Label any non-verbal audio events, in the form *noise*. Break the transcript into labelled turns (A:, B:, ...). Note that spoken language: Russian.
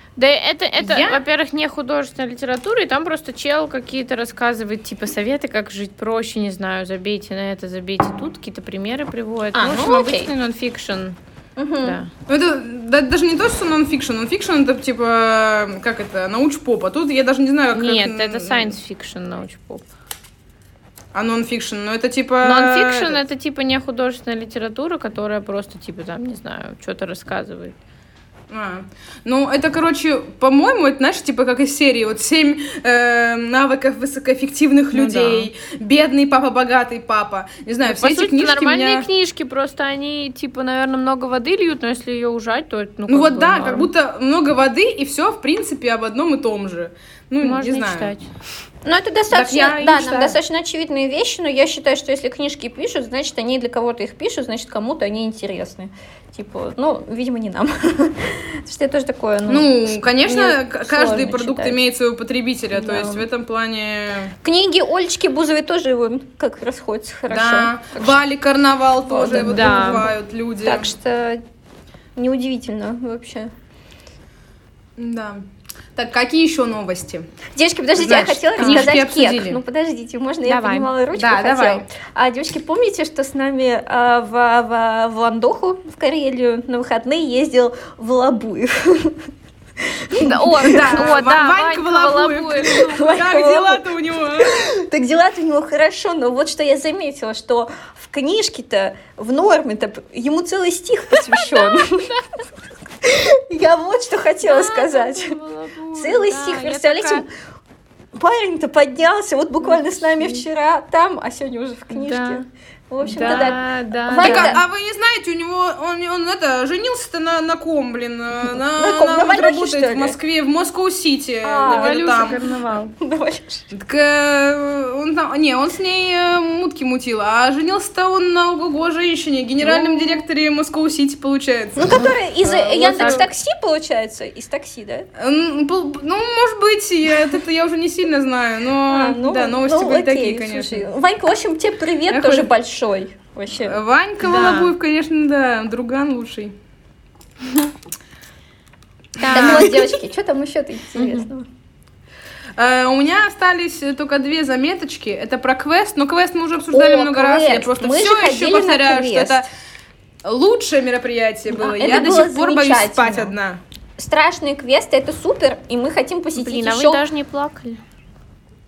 A: Да это, это я... во-первых, не художественная литература, и там просто чел какие-то рассказывает, типа, советы, как жить проще, не знаю, забейте на это, забейте тут, какие-то примеры приводят. А, ну, ну обычный нонфикшн.
B: Угу. Да. Ну, это да, даже не то, что нонфикшн. Нонфикшн это типа, как это, науч-поп. А тут я даже не знаю, как...
A: Нет, как... это science fiction науч-поп.
B: А нонфикшн, ну это типа...
A: Нонфикшн это типа не художественная литература, которая просто типа там, не знаю, что-то рассказывает.
B: А, ну, это, короче, по-моему, это, знаешь, типа как из серии, вот семь э, навыков высокоэффективных ну, людей, да. бедный папа, богатый папа, не знаю, ну, все по эти сути, книжки
A: нормальные
B: меня...
A: книжки, просто они, типа, наверное, много воды льют, но если ее ужать, то
B: ну, ну вот да, норм. как будто много воды, и все, в принципе, об одном и том же. Ну, Можно не знаю. читать.
C: Ну, это достаточно, да, нам достаточно очевидные вещи, но я считаю, что если книжки пишут, значит, они для кого-то их пишут, значит, кому-то они интересны. Типа, ну, видимо, не нам. *laughs* Что это тоже такое,
B: ну... Ну, конечно, каждый продукт читать. имеет своего потребителя, да. то есть в этом плане...
C: Книги Олечки Бузовой тоже его как расходятся хорошо.
B: Да, Вали Карнавал тоже его да. бывают люди.
C: Так что неудивительно вообще.
B: Да. Так, какие еще новости?
C: Девочки, подождите, Значит, я хотела рассказать кек. Ну, подождите, можно давай. я поднимала ручку? Да, хотела. давай. А, девочки, помните, что с нами а, в, в, в Ландоху, в Карелию, на выходные ездил Волобуев?
A: Да, о, *laughs* да, о, да, Ванька Волобуев.
B: Как дела-то у него?
C: Так дела-то у него хорошо, но вот что я заметила, что в книжке-то, в норме-то, ему целый стих посвящен. *laughs* Я вот что хотела сказать. Целый стих, представляете, парень-то поднялся, вот буквально с нами вчера там, а сегодня уже в книжке. В общем-то, да.
A: да. да.
B: Так, а, а вы не знаете, у него он, он это женился-то на, на ком, блин? На,
C: на, ком? на, на Валюше,
B: работает в Москве, в Москва-Сити. А,
A: Валюша карнавал. *laughs*
B: Так, э, он там, не, он с ней э, мутки мутил, а женился-то он на ого-го женщине, генеральном ну. директоре Москва-Сити, получается.
C: Ну, который из Яндекс Такси, получается, из такси, да?
B: Ну, может быть, это я уже не сильно знаю, но а, ну, да, новости ну, были такие, конечно.
C: Ванька, в общем, тебе привет тоже большой большой. Вообще.
B: Ванька да. Волобуев, конечно, да, друган лучший.
C: Так вот, девочки, что там еще-то интересного?
B: Uh, у меня остались только две заметочки. Это про квест. Но квест мы уже обсуждали О, много квест. раз. Я просто мы все еще повторяю, что это лучшее мероприятие было. Да, я до сих пор боюсь спать одна.
C: Страшные квесты это супер, и мы хотим посетить Блин, еще.
A: А вы даже не плакали.